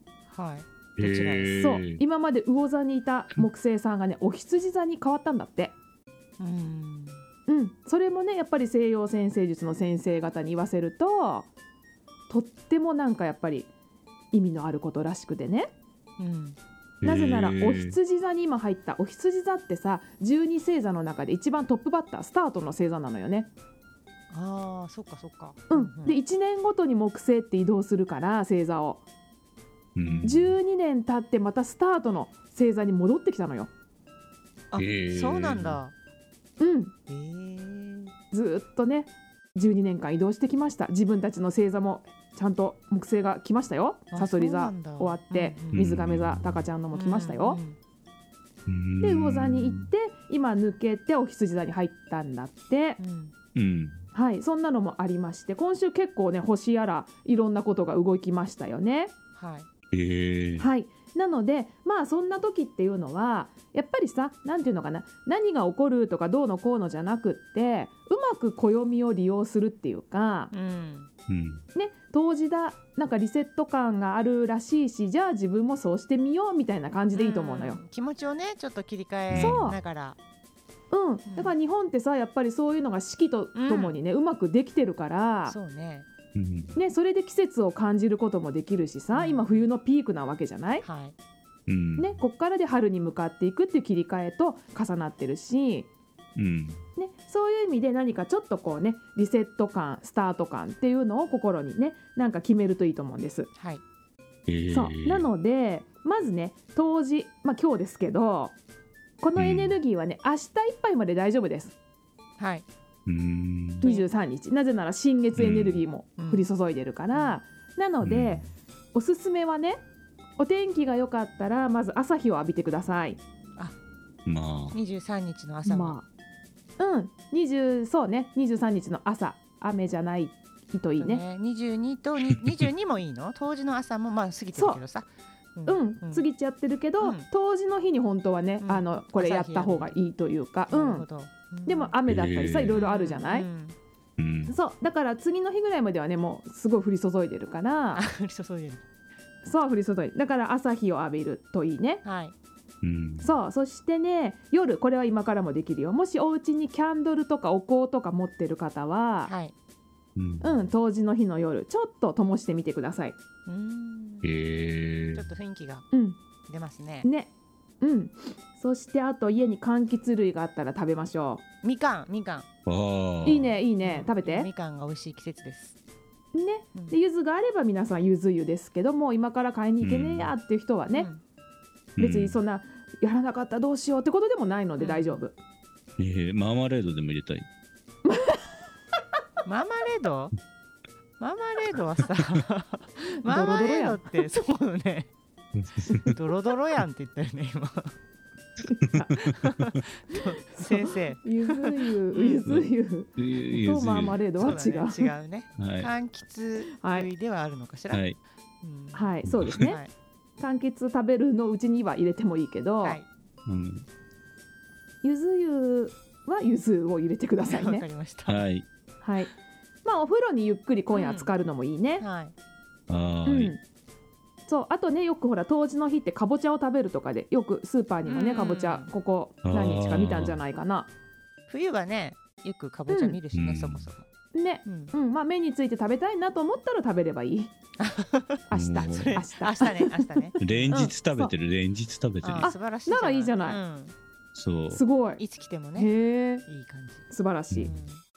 はいどちらへでえそう今まで魚座にいた木星さんがねお羊座に変わったんだって。す。うん。うん、それもねやっぱり西洋先生術の先生方に言わせるととってもなんかやっぱり意味のあることらしくてねうん。なぜならへーお羊座に今入ったお羊座ってさ12星座の中で一番トップバッタースタートの星座なのよね。ああ、そっかそっか。うん、で1年ごとに木星って移動するから星座をうん12年経ってまたスタートの星座に戻ってきたのよ。あへーそうなんだ。うん、ええ。ずーっとね12年間移動してきました自分たちの星座もちゃんと木星が来ましたよあさそりそうな座んだ終わって、うんうん水亀座タカちゃんのも来ましたよ、うんで魚座に行って今抜けてお羊座に入ったんだって、うん。うんうんはいそんなのもありまして今週結構ね星やらいろんなことが動きましたよねはい。へえはいなのでまあそんな時っていうのはやっぱりさ何ていうのかな何が起こるとかどうのこうのじゃなくってうまく暦を利用するっていうか、うん。うんね、当時だなんかリセット感があるらしいしじゃあ自分もそうしてみようみたいな感じでいいと思うのよ。ん。気持ちをね、ちょっと切り替えそうながら。うんだから日本ってさやっぱりそういうのが四季とともにね、うまくできてるからそうね。うんそ,、ね、それで季節を感じることもできるしさ、うん今冬のピークなわけじゃない、はい。うんね、こっからで春に向かっていくっていう切り替えと重なってるし、うんね、そういう意味で何かちょっとこうねリセット感スタート感っていうのを心にねなんか決めるといいと思うんです。はい。へえそうなのでまずね冬至、まあ、今日ですけどこのエネルギーはね、明日いっぱいまで大丈夫ですはい。うん23日なぜなら新月エネルギーも降り注いでるから、なので、おすすめはねお天気が良かったらまず朝日を浴びてください。うんまあ二十三日の朝も。まあ、うん20そうね23日の朝雨じゃないといいね。二十二と二十二もいいの。当時の朝もまあ過ぎてるけどさ。ううん、過ぎちゃってるけど、うん冬至の日に本当はね、うんあのこれやった方がいいというか、うなるんほ、ど。うんでも雨だったりさ、へーいろいろあるじゃない、うんうんそうだから次の日ぐらいまではねもうすごい降り注いでるかあ、ら降り注いでる。そう降り注いでだから朝日を浴びるといいねはい。うんそうそしてね夜これは今からもできるよもしお家にキャンドルとかお香とか持ってる方は、はい。うんうん冬至の日の夜ちょっと灯してみてください、うん。ちへえょっと雰囲気がうん、出ますね。ねうんそしてあと家に柑橘類があったら食べましょみかん、みかん。ああういいねいいね食べてみかんが美味しい季節です。ねうんで柚子があれば皆さん柚子湯ですけどもう今から買いに行けねえやっていう人はね、別にそんなやらなかったどうしようってことでもないのでうん大丈夫、うんへえマーマレードでも入れた いうんマーマレード。マーマレードはさ。マ ドーロマドロレーやドんって、そうね。ドロドロやんって言ったよね、今。 先生。柚子う湯ん柚子湯ゆとマーマレードはそう違うだね違うね。はいは柑橘はい類ではあるのかしら。いうんはいそうですね、はい柑橘食べるのうちには入れてもいいけど、はい。うん柚子湯は柚子を入れてくださいわかねりました。ははいはいまあお風呂にゆっくり今夜浸かるのもいいね、い。はうんーいそうあとねよくほら冬至の日ってかぼちゃを食べるとかでよくスーパーにもねうんかぼちゃここ何日か見たんじゃないかな冬はね、よくかぼちゃ見るしうね、んそもそも。ねうんうんまあ目について食べたいなと思ったら食べればい い明日そうん明れ日明日ね、明日ね。連日食べてる連日食べてるあー素晴らしい。ならいいじゃないうん。そうすごいいつ来てもね、へえいい感素晴らしじ。い、うん